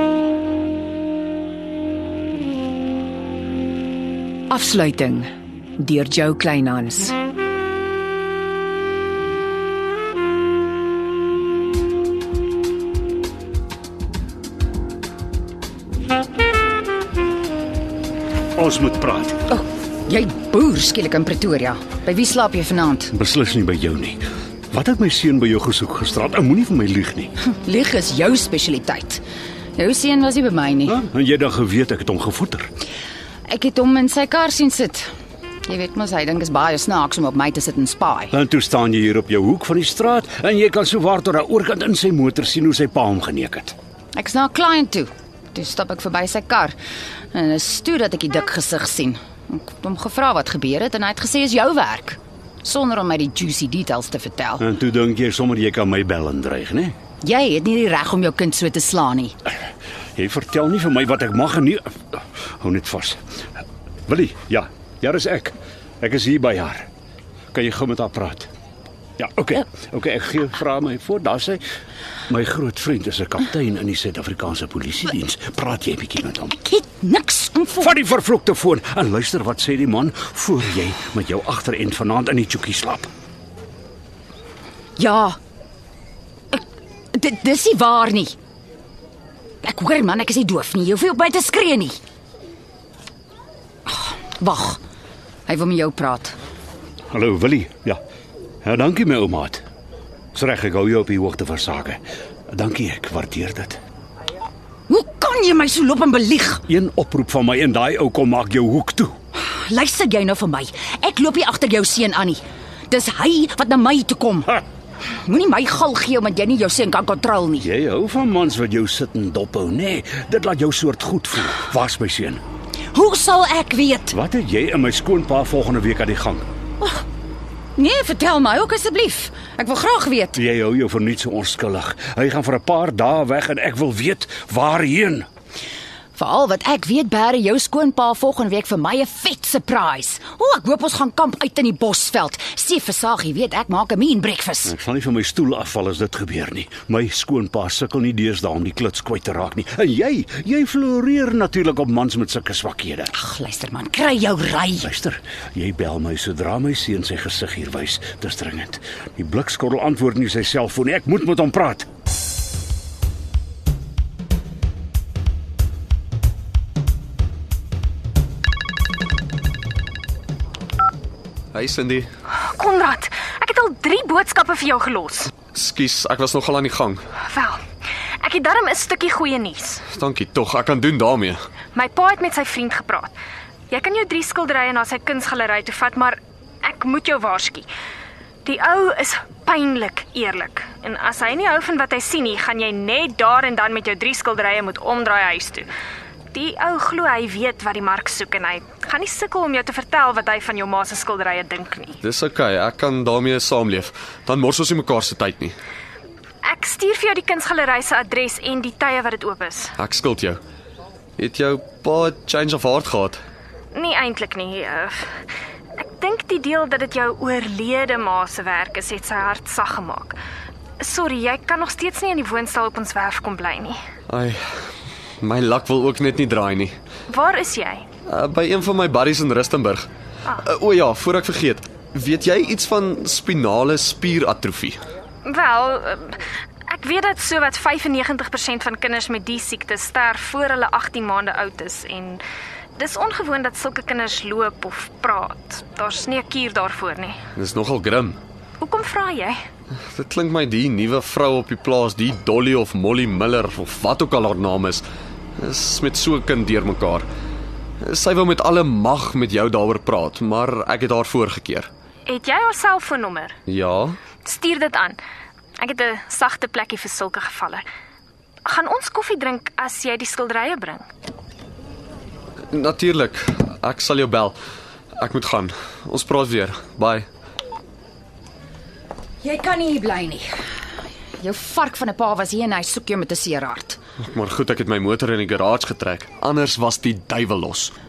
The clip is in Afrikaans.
Afsluiting deur Jo Kleinhans. Ons moet praat. Oh, jy boer skielik in Pretoria. By wie slaap jy vanaand? Beslis nie by jou nie. Wat het my seun by jou gesoek gisterand? Ou moenie vir my lieg nie. Lieg is jou spesialiteit. Jou seun was nie by my nie. Ah, en jy dan geweet ek het hom gevoeter. Ek het hom in sy kar sien sit. Jy weet mos hy dink is baie snaaks om op my te sit en spaai. Dan toe staan jy hier op jou hoek van die straat en jy kan sowaar tot aan oorkant in sy motor sien hoe sy pa hom geneek het. Ek's na 'n kliënt toe. Toe stap ek verby sy kar en is toe dat ek die dik gesig sien. Ek het hom gevra wat gebeur het en hy het gesê is jou werk sonder om my die juicy details te vertel. En toe dink jy sommer jy kan my bel en dreig, né? Jy het nie die reg om jou kind so te slaan nie. Jy vertel nie vir my wat ek mag en nie. Hou net vas. Willie, ja, ja, dis ek. Ek is hier by haar. Kan jy gou met haar praat? Ja, okay. Okay, ek gee vra my voor. Daar sê my groot vriend is 'n kaptein in die Suid-Afrikaanse Polisiediens. Praat jy 'n bietjie met hom? Ek het niks om voor Vat die vervloekte foon en luister wat sê die man voor jy met jou agterend vanaand in die chokkie slaap. Ja. Ek, dit dis nie waar nie. Ek hoor man, ek is nie doof nie. Jy hoef nie op my te skree nie. Ag, Wag. Hy wil met jou praat. Hallo Willie. Ja. Ja, dankie my ouma. Dis reg ek hou jou op die hoogte van sake. Dankie, ek waardeer dit. Hoe kan jy my so lop en belieg? Een oproep van my en daai ou kom maak jou hoek toe. Luister jy nou vir my? Ek loop hier agter jou seun aan nie. Dis hy wat na my toe kom. Ha, Moenie my gal gee omdat jy nie jou seun kan kontrol nie. jy hou van mans wat jou sit en dophou, nê? Nee, dit laat jou soort goed voel. Waar's my seun? Hoe sal ek weet? Wat het jy en my skoonpa volgende week aan die gang? Nee, vertel my ook asseblief. Ek wil graag weet. Jy hou jou vir niks so onskuldig. Hy gaan vir 'n paar dae weg en ek wil weet waarheen. Veral wat ek weet bære jou skoonpa volgende week vir my 'n vet surprise. O, ek hoop ons gaan kamp uit in die bosveld. Sê vir Sagie, weet ek maak 'n mean breakfast. Ek sal nie van my stoel afval as dit gebeur nie. My skoonpa sukkel nie deesdae om die klits kwyt te raak nie. En jy, jy floreer natuurlik op mans met sulke swakhede. Ag, luister man, kry jou ry. Luister, jy bel my sodra my seun sy gesig hier wys. Dis dringend. Die blikskorrel antwoord nie sy selfoon nie. Ek moet met hom praat. Hey Cindy. Konrad, ek het al 3 boodskappe vir jou gelos. Skus, ek was nogal aan die gang. Wel, ek het darm 'n stukkie goeie nuus. Dankie tog, ek kan doen daarmee. My pa het met sy vriend gepraat. Jy kan jou 3 skilderye na sy kunsgalery toe vat, maar ek moet jou waarsku. Die ou is pynlik eerlik. En as hy nie hou van wat hy sien nie, gaan jy net daar en dan met jou 3 skilderye moet omdraai huis toe. Die ou glo hy weet wat die mark soek en hy gaan nie sukkel om jou te vertel wat hy van jou ma se skilderye dink nie. Dis oukei, okay, ek kan daarmee saamleef. Dan mors ons nie mekaar se tyd nie. Ek stuur vir jou die kunsgalery se adres en die tye wat dit oop is. Ek skuld jou. Het jou pa change of heart gehad? Nee eintlik nie. eh, Ek dink die deel dat dit jou oorlede ma se werk is, het sy hart sag gemaak. Sorry, jy kan nog steeds nie in die woonstel op ons werf kom bly nie. Ai. My lak wil ook net nie draai nie. Waar is jy? Uh, by een van my buddies in Rustenburg. Uh, o ja, voor ek vergeet. Weet jy iets van spinale spieratrofie? Wel, eh, ek weet dat sowat 95% van kinders met die siekte sterf voor hulle 18 maande oud is en dis ongewoon dat sulke kinders loop of praat. Daar's nie 'n kuur daarvoor nie. Dis nogal grim. Hoekom vra jy? Dit klink my die nuwe vrou op die plaas, die Dolly of Molly Miller of wat ook al haar naam is, is met so 'n kind deurmekaar. Sy wou met alle mag met jou daaroor praat, maar ek het haar voorgekeer. Het jy haar selfoonnommer? Ja, Stuur dit aan. Ek het 'n sagte plekkie vir sulke gevalle. Gaan ons koffie drink as jy die skilderye bring? natuurlik. Ek sal jou bel. Ek moet gaan. Ons praat weer. Bye. Jy kan nie hier bly nie. Jou vark van 'n pa was hier en hy soek jou met 'n seerhart. Maar goed, ek het my motor in die garage getrek. Anders was die duiwel los.